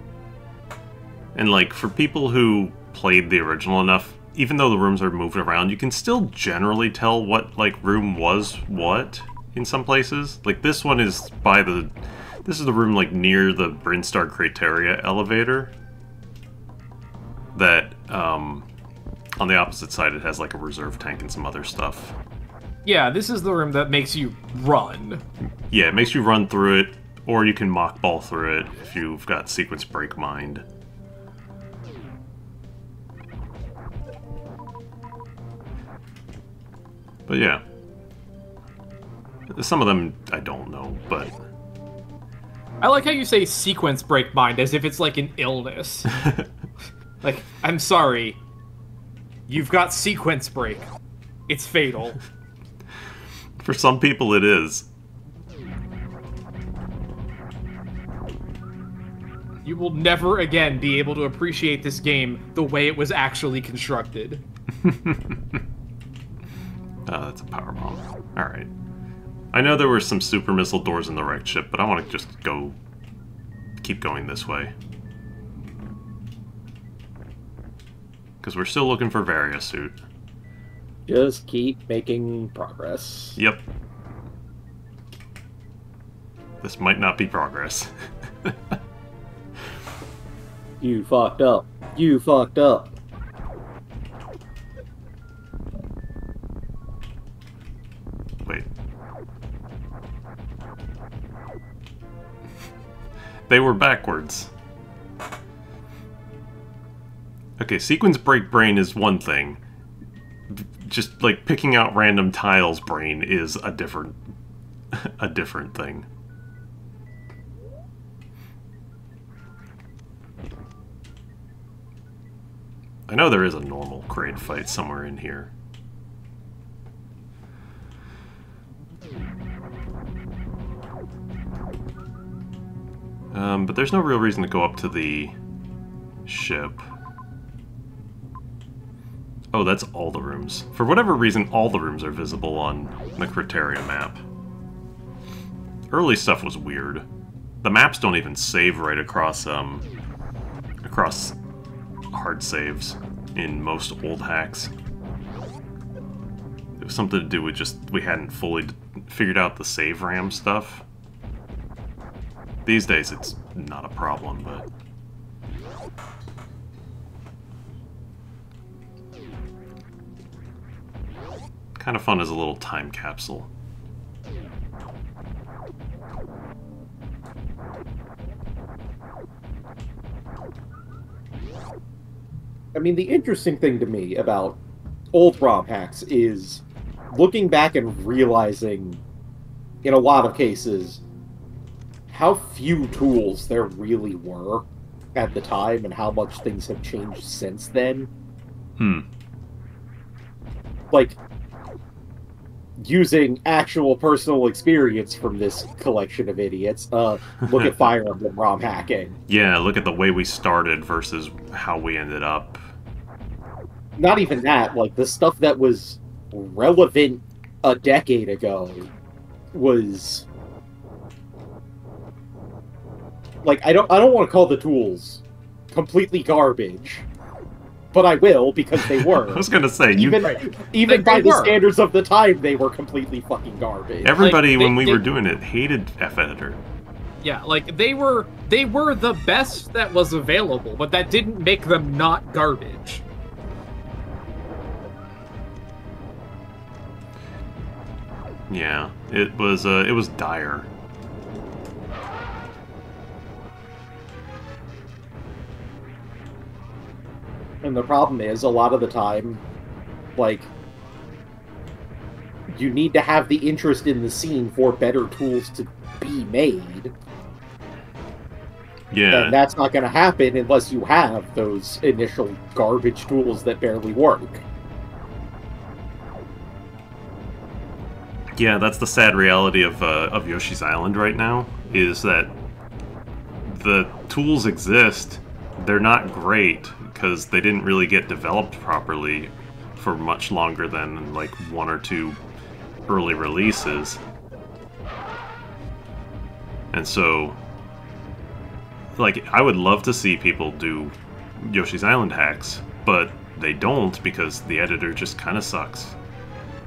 And like for people who played the original enough, even though the rooms are moved around, you can still generally tell what like room was what in some places. Like this one is by the this is the room like near the Brinstar Crateria elevator. That um on the opposite side it has like a reserve tank and some other stuff. Yeah, this is the room that makes you run. Yeah, it makes you run through it, or you can mock ball through it if you've got sequence break mind. But yeah. Some of them I don't know, but I like how you say sequence break mind as if it's like an illness. like, I'm sorry. You've got sequence break. It's fatal. for some people it is. You will never again be able to appreciate this game the way it was actually constructed. Oh, that's a power bomb. Alright. I know there were some super missile doors in the wrecked ship, but I want to just go... keep going this way. Because we're still looking for Varia suit. Just keep making progress. Yep. This might not be progress. You fucked up. You fucked up. Wait. they were backwards. Okay, sequence break brain is one thing. Just like picking out random tiles brain is a different a different thing. I know there is a normal Kraid fight somewhere in here. Um, but there's no real reason to go up to the ship. Oh, that's all the rooms. For whatever reason, all the rooms are visible on the Crateria map. Early stuff was weird. The maps don't even save right across, um, across hard saves in most old hacks. It was something to do with just, we hadn't fully figured out the save RAM stuff. These days it's not a problem, but... Kind of fun as a little time capsule. I mean, the interesting thing to me about old ROM hacks is looking back and realizing, in a lot of cases, how few tools there really were at the time and how much things have changed since then. Hmm. Like, using actual personal experience from this collection of idiots, uh, look at Fire Emblem ROM hacking. Yeah, look at the way we started versus how we ended up. Not even that, like, the stuff that was relevant a decade ago was like I don't I don't want to call the tools completely garbage, but I will because they were. I was gonna say you. even even They- by they the were. standards of the time, they were completely fucking garbage. Everybody, Like, they- when we they- were doing it, hated FEditor. Yeah, like they were they were the best that was available, but that didn't make them not garbage. Yeah, it was. Uh, it was dire. And the problem is, a lot of the time, like, you need to have the interest in the scene for better tools to be made. Yeah, And that's not going to happen unless you have those initial garbage tools that barely work. yeah. That's the sad reality of uh, of Yoshi's Island right now. Is that the tools exist, they're not great because they didn't really get developed properly for much longer than like one or two early releases. And so, like, I would love to see people do Yoshi's Island hacks, but they don't because the editor just kind of sucks.